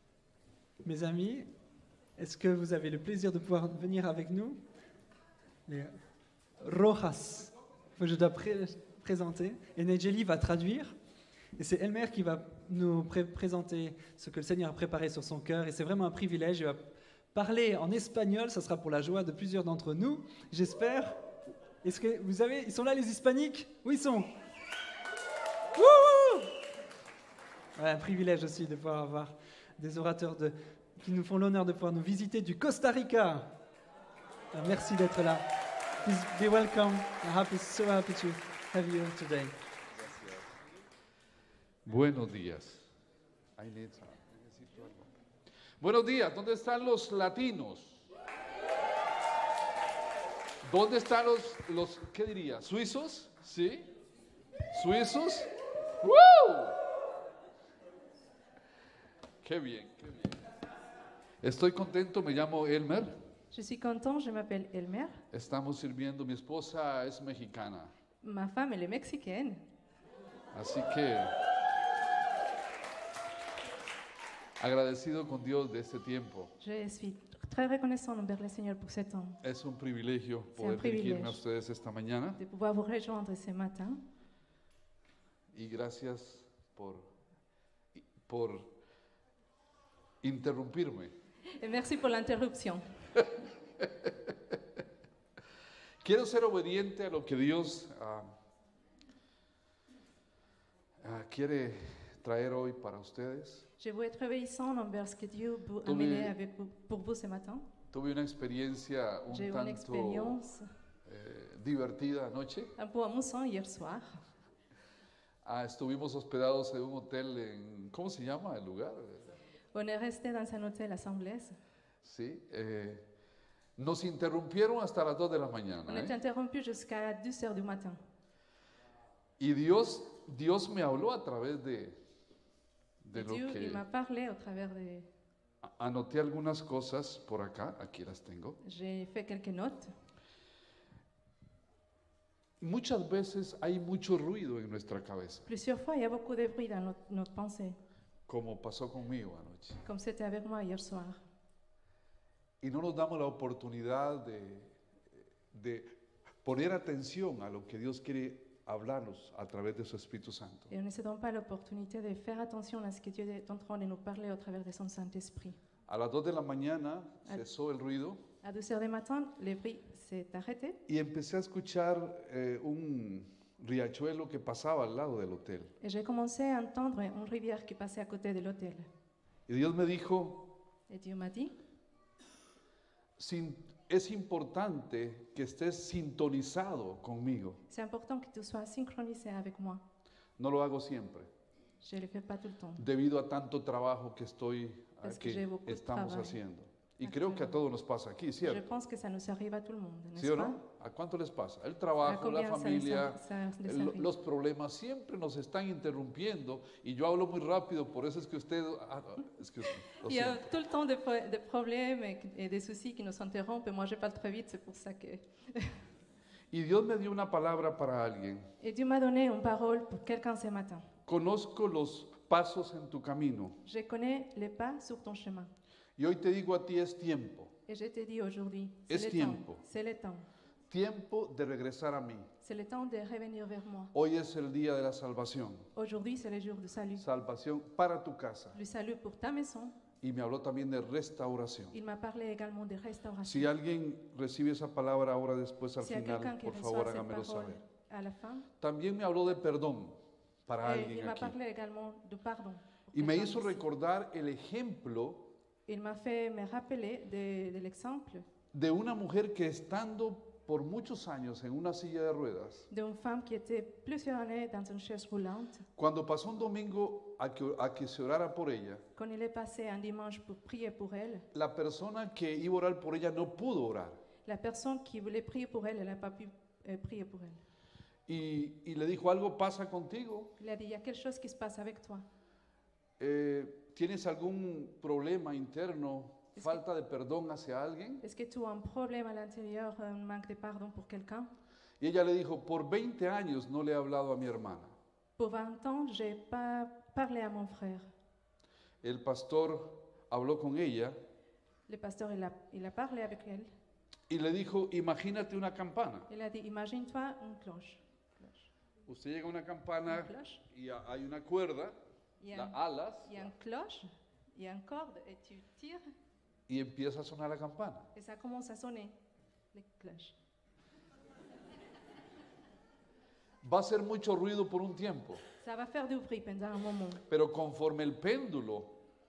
Mes amis, est-ce que vous avez le plaisir de pouvoir venir avec nous Les Rojas, que je dois pré- présenter. Et Nejeli va traduire. Et c'est Elmer qui va nous pré- présenter ce que le Seigneur a préparé sur son cœur. Et c'est vraiment un privilège. Il va parler en espagnol. Ça sera pour la joie de plusieurs d'entre nous, j'espère. Est-ce que vous avez. Ils sont là, les hispaniques Où ils sont Wouhou Ouais, un privilège aussi de pouvoir avoir des orateurs de- qui nous font l'honneur de pouvoir nous visiter du Costa Rica. Alors, merci d'être là. Please be welcome. I'm happy, so happy to have you today. Buenos días. I need- necesito algo. Buenos días, ¿dónde están los latinos? ¿Dónde están los, los qué diría? ¿Suizos? ¿Sí? ¿Suizos? ¡Woo! Qué bien, qué bien. Estoy contento, me llamo Elmer. Je suis content, je m'appelle Elmer. Estamos sirviendo, mi esposa es mexicana. Ma femme, elle est mexicaine. Así que agradecido con Dios de este tiempo. Je suis très reconnaissant envers le Seigneur pour ce temps, Es un privilegio un poder dirigirme privilegio. a ustedes esta mañana de pouvoir vous rejoindre ce matin. y gracias por, por interrumpirme. Et merci pour l'interruption. Quiero ser obediente a lo que Dios ah, ah, quiere traer hoy para ustedes. Je veux être obéissant envers ce que Dieu vous a Tommy. amené avec vous, pour vous ce matin. Tuve una experiencia un J'ai eu une tanto expérience eh, divertida anoche. un peu amusante hier soir. Ah, estuvimos hospedados en un hotel en, ¿cómo se llama el lugar? On est resté dans un hôtel à Sanglaise. Sí. eh, nos interrumpieron hasta las 2 de la mañana. On est ¿eh? interrompu jusqu'à 2h du matin. Y Dios, Dios me habló a través de, de Et lo Dieu, il m'a que... parlé au travers de... a- Anoté algunas cosas por acá, aquí las tengo. J'ai fait quelques notes. Muchas veces hay mucho ruido en nuestra cabeza, Plusieurs fois, il y a beaucoup de bruit dans notre- notre pensée. como pasó conmigo anoche. comme c'était avec moi hier soir. Y no nos damos la oportunidad de, de poner atención a lo que Dios quiere hablarnos a través de su Espíritu Santo. Et on ne se donne pas l'opportunité de faire attention à ce que Dieu est en train de nous parler au travers de son Saint-Esprit. A las 2 de la mañana Al- cesó el ruido À 2 heures du matin, le bruit s'est arrêté y empecé a escuchar eh, un riachuelo que pasaba al lado del hotel. et j'ai commencé à entendre une rivière qui passait à côté de l'hôtel. Y Dios me dijo, Et Dieu m'a dit, "Sin- es importante que estés sintonizado conmigo. c'est important que tu sois synchronisé avec moi. No lo hago siempre, Je ne le fais pas tout le temps. debido a tanto trabajo que estoy, ah, Es que que llevo mucho estamos trabajo. Ah, haciendo. Y creo que a todos nos pasa aquí, Je ¿cierto? pense que ça nous arrive à tout le monde, ¿Sí n'est-ce o pas no? ¿A cuánto les pasa? El À trabajo, la combien ça, nous familia, a- ça nous Eh, lo- arrive los problemas siempre nos están interrumpiendo y yo hablo muy rápido, por eso es que usted... ah, ah, es que- lo Il y a siento. tout le temps des, pro- des problèmes et, et des soucis qui nous interrompent et moi je parle très vite, c'est pour ça que... y Dios me dio una palabra para alguien. Et Dieu m'a donné une parole pour quelqu'un ce matin. Conozco los pasos en tu camino Je connais les pas sur ton chemin. y hoy te digo a ti es tiempo, Et je te dis aujourd'hui, Es c'est le tiempo. temps. C'est le temps. tiempo de regresar a mí. C'est le temps de revenir vers moi. Hoy es el día de la salvación, Aujourd'hui, c'est le jour du salut. salvación para tu casa. Le salut pour ta maison. Y me habló también de restauración. Il m'a parlé également de restauration. Si alguien recibe esa palabra ahora después al S'il y a final, quelqu'un qui por favor reçoit cette hágamelo parole saber. à la fin, También me habló de perdón para et il alguien m'a aquí. parlé également de pardon. pour Y me quelqu'un hizo ici. recordar el ejemplo Il m'a fait me rappeler de, de l'exemple de una mujer que estando por muchos años en una silla de ruedas, d'une femme qui était plusieurs années dans une chaise roulante. cuando pasó un domingo a que, a que se orara por ella, Quand il est passé un dimanche pour prier pour elle, la persona que iba a orar por ella no pudo orar. la personne qui voulait prier pour elle, elle n'a pas pu euh, prier pour elle. Y, y le dijo, algo pasa contigo, Il a dit, il y a quelque chose qui se passe avec toi. Eh, tienes algún problema interno, Es que- falta de perdón hacia alguien. Est-ce que tu as un problème à l'intérieur, un manque de pardon pour quelqu'un Y ella le dijo, por 20 años no le he hablado a mi hermana. Pour 20 ans, j'ai pas parler à mon frère. El pastor habló con ella Le pasteur, il a, il a parlé avec elle. y le dijo, imagínate una campana. Il a dit, imagine-toi une cloche. Cloche. Usted llega a una Une campana cloche. y a- hay una cuerda, Il y a, las un- alas, il y a une cloche, il y a une corde, et tu tires, y empieza a sonar la campana. et ça commence à sonner, les cloches. Va a hacer mucho ruido por un tiempo, Ça va faire du bruit pendant un moment, pero conforme el péndulo